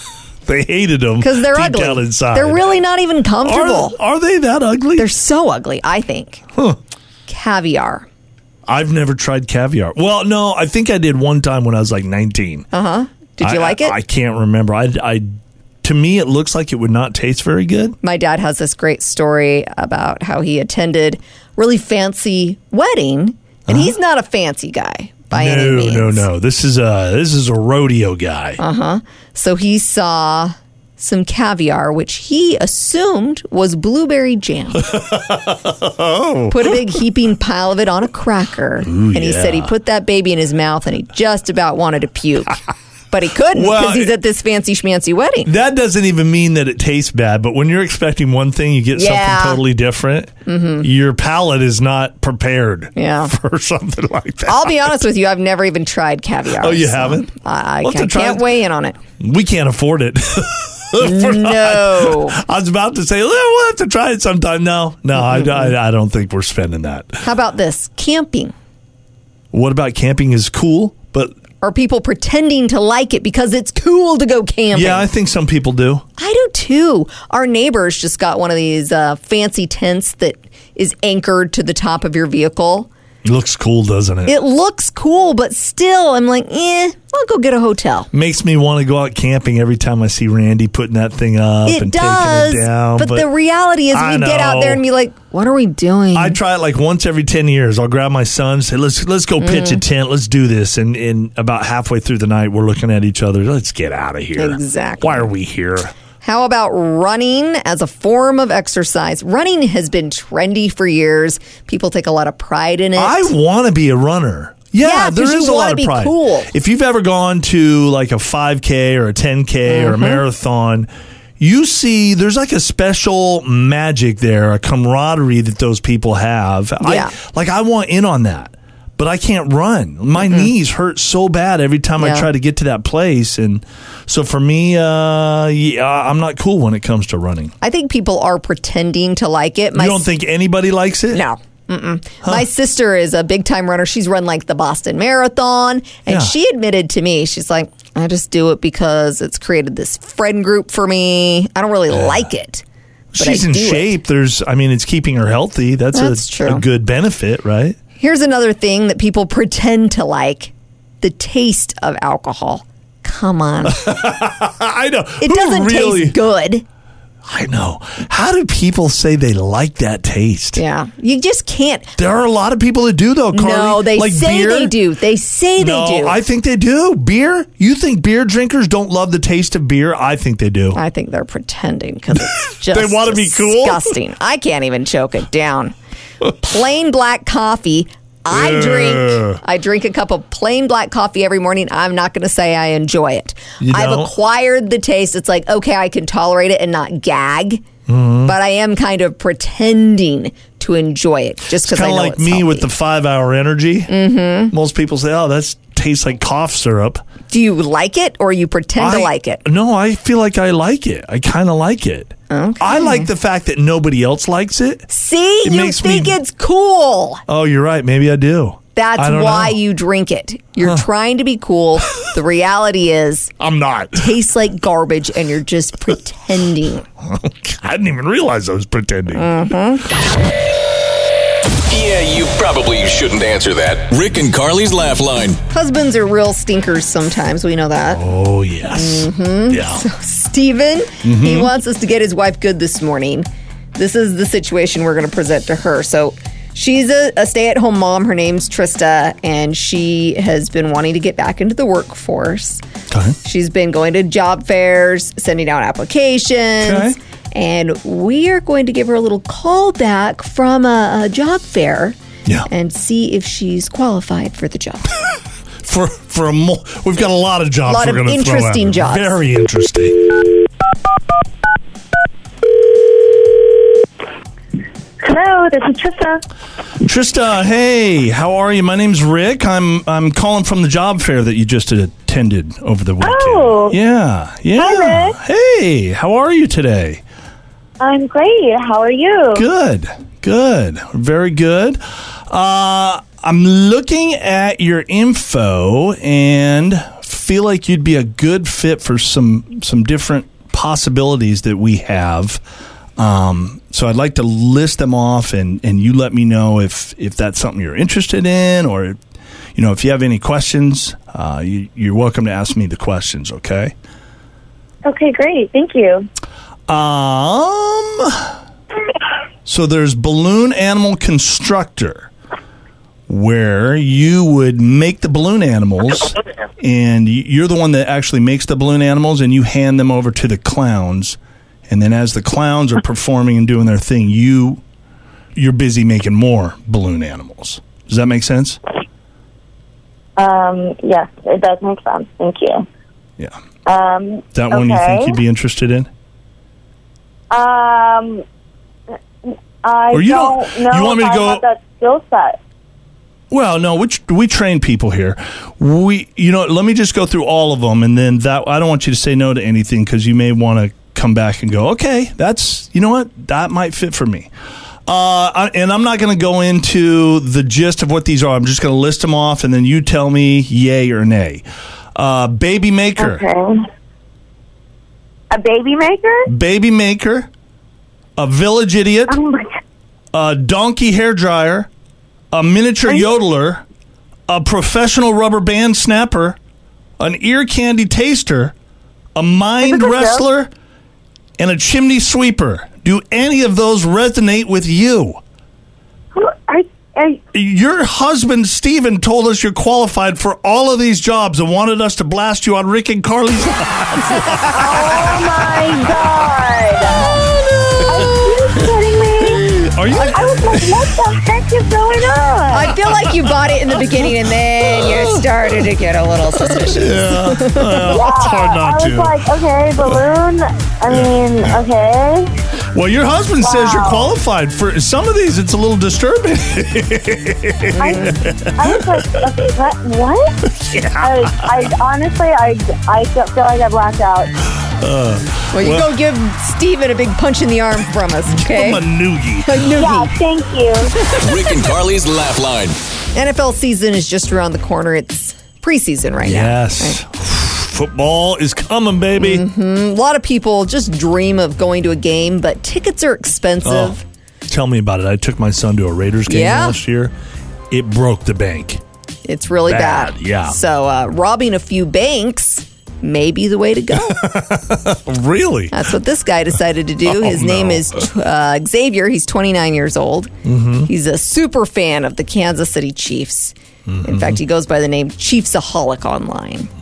They hated them because they're deep ugly. down inside. They're really not even comfortable. are, are they that ugly? They're so ugly, I think. Caviar. I've never tried caviar. Well, no, I think I did one time when I was like 19. Oh, Did you I- like it? I can't remember. I, I, to me, it looks like it would not taste very good. My dad has this great story about how he attended really fancy wedding, and he's not a fancy guy by any Uh-huh. No, means. no, no. This is a this is a rodeo guy. Uh. So he saw some caviar, which he assumed was blueberry jam. Oh. Put a big heaping pile of it on a cracker. and he said he yeah. put that baby in his mouth and he just about wanted to puke. But he couldn't Well, because he's at this fancy schmancy wedding. that doesn't even mean that it tastes bad, but when you're expecting one thing, you get Yeah. Mm-hmm. something totally different. Your palate is not prepared Yeah. for something like that. I'll be honest with you, I've never even tried caviar. Oh, you so haven't? I, I We'll have to can't, try can't it. weigh in on it. we can't afford it. No. I was about to say, "Eh, we'll have to try it sometime. No, no, I, Mm-hmm. I, I don't think we're spending that. How about this? Camping. What about camping is cool, but Are people pretending to like it because it's cool to go camping? yeah, I think some people do. I do too. Our neighbors just got one of these uh, fancy tents that is anchored to the top of your vehicle. It looks cool, doesn't it? It looks cool, but still, I'm like, eh, I'll go get a hotel. Makes me want to go out camping every time I see Randy putting that thing up It and does, taking it down. but, the reality is, we I get out there know. and be like, "What are we doing?" I try it like once every ten years. I'll grab my son, say, "Let's let's go pitch a tent. Let's do this." And and about halfway through the night, we're looking at each other. Let's get out of here. Exactly. Why are we here? How about running as a form of exercise? Running has been trendy for years. People take a lot of pride in it. I want to be a runner. Yeah, Yeah, 'cause there you is a wanna lot of be pride. cool. If you've ever gone to like a 5K or a 10K Mm-hmm. or a marathon, you see there's like a special magic there, a camaraderie that those people have. Yeah. I, like I want in on that, but I can't run. My knees hurt so bad every time Mm-hmm. Yeah. I try to get to that place, and so for me, uh, yeah, I'm not cool when it comes to running. I think people are pretending to like it. My you don't think anybody likes it? No. Mm-mm. My sister is a big time runner. She's run like the Boston Marathon. And Yeah. she admitted to me, she's like, I just do it because it's created this friend group for me. I don't really like it. but I She's in do it." shape. There's, I mean, it's keeping her healthy. That's, That's a, true. a good benefit, right? Here's another thing that people pretend to like the taste of alcohol. Come on. I know. It doesn't taste good. I know. How do people say they like that taste? Yeah. You just can't. There are a lot of people that do, though, Carly. no, they like say beer. they do. They say no, they do. I think they do. Beer? You think beer drinkers don't love the taste of beer? I think they do. I think they're pretending because it's just They wanna be cool? Disgusting. I can't even choke it down. plain black coffee. I drink. I drink a cup of plain black coffee every morning. I'm not going to say I enjoy it. You I've don't? acquired the taste. It's like okay, I can tolerate it and not gag, Mm-hmm. but I am kind of pretending to enjoy it just because I Kind know of like it's me with the healthy. five hour energy. Mm-hmm. Most people say, oh, that tastes like cough syrup. Do you like it or you pretend I to like it? No, I feel like I like it. I kind of like it. I like the fact that nobody else likes it. See, you makes me- think it's cool. Oh, you're right. Maybe I do. That's I don't why know. you drink it. You're trying to be cool. The reality is, I'm not. tastes like garbage, and you're just pretending. I didn't even realize I was pretending. Mm. Yeah, you probably shouldn't answer that. Rick and Carly's laugh line. Husbands are real stinkers sometimes. We know that. Oh yes. Mm-hmm. Yeah. Steven, he Mm-hmm. wants us to get his wife good this morning. This is the situation we're going to present to her. So she's a, a stay at home mom. Her name's Trista, and she has been wanting to get back into the workforce. Okay. She's been going to job fairs, sending out applications. Okay. And we are going to give her a little call back from a, a job fair Yeah. and see if she's qualified for the job. For for a mo- we've got a lot of jobs. Lot we're of gonna throw at interesting her. jobs. Very interesting. Hello, this is Trista. Trista, hey, how are you? My name's Rick. I'm I'm calling from the job fair that you just attended over the weekend. Oh. Yeah. Yeah. Rick. Hey, how are you today? I'm great. How are you? Good, good, very good. Uh, I'm looking at your info and feel like you'd be a good fit for some some different possibilities that we have. Um, so I'd like to list them off, and and you let me know if if that's something you're interested in, or you know if you have any questions. Uh, you, you're welcome to ask me the questions. Okay. Okay, great. Thank you. Um. So there's balloon animal constructor, where you would make the balloon animals, and y- you're the one that actually makes the balloon animals, and you hand them over to the clowns, and then as the clowns are performing and doing their thing, you you're busy making more balloon animals. Does that make sense? Um, yes, it does make sense. Thank you. Yeah. Um, That one you think Okay. you'd be interested in? um, I Or you don't, don't- know you want me if to I go- have that skill set. Well, no, we, tr- we train people here. We, you know, let me just go through all of them, and then that I don't want you to say no to anything because you may want to come back and go, okay, that's you know what that might fit for me. Uh, I, and I'm not going to go into the gist of what these are. I'm just going to list them off, and then you tell me yay or nay. Uh, baby maker, Okay. A baby maker? baby maker, a village idiot, Oh my god. a donkey hair dryer, a miniature yodeler, a professional rubber band snapper, an ear candy taster, a mind Is it a wrestler, and a chimney sweeper. Do any of those resonate with you? Who are, are, Your husband Steven told us you're qualified for all of these jobs and wanted us to blast you on Rick and Carly's. oh my god. Are you kidding me? Are you? I was like, what the heck is going on? I feel like you bought it in the beginning and then you started to get a little suspicious. Yeah. Well, it's hard not I was to. like, okay, balloon. I mean, okay. well, your husband says you're qualified for some of these. It's a little disturbing. I was like, okay, what? what? I, I honestly, I, I feel feel like I blacked out. Well, you go give Steven a big punch in the arm from us, okay? I'm a noogie. A noogie. Yeah, thank you. Rick and Carly's laugh line. NFL season is just around the corner. It's preseason right Mm-hmm. Yes. Football is coming, baby. now. A lot of people just dream of going to a game, but tickets are expensive. Oh, tell me about it. I took my son to a Raiders game Yeah. last year. It broke the bank. It's really Bad, bad. yeah. So uh, robbing a few banks may be the way to go. Really? That's what this guy decided to do. His name no. is uh, Xavier. He's 29 years old. Mm-hmm. He's a super fan of the Kansas City Chiefs. In fact, he goes by the name Chiefsaholic online.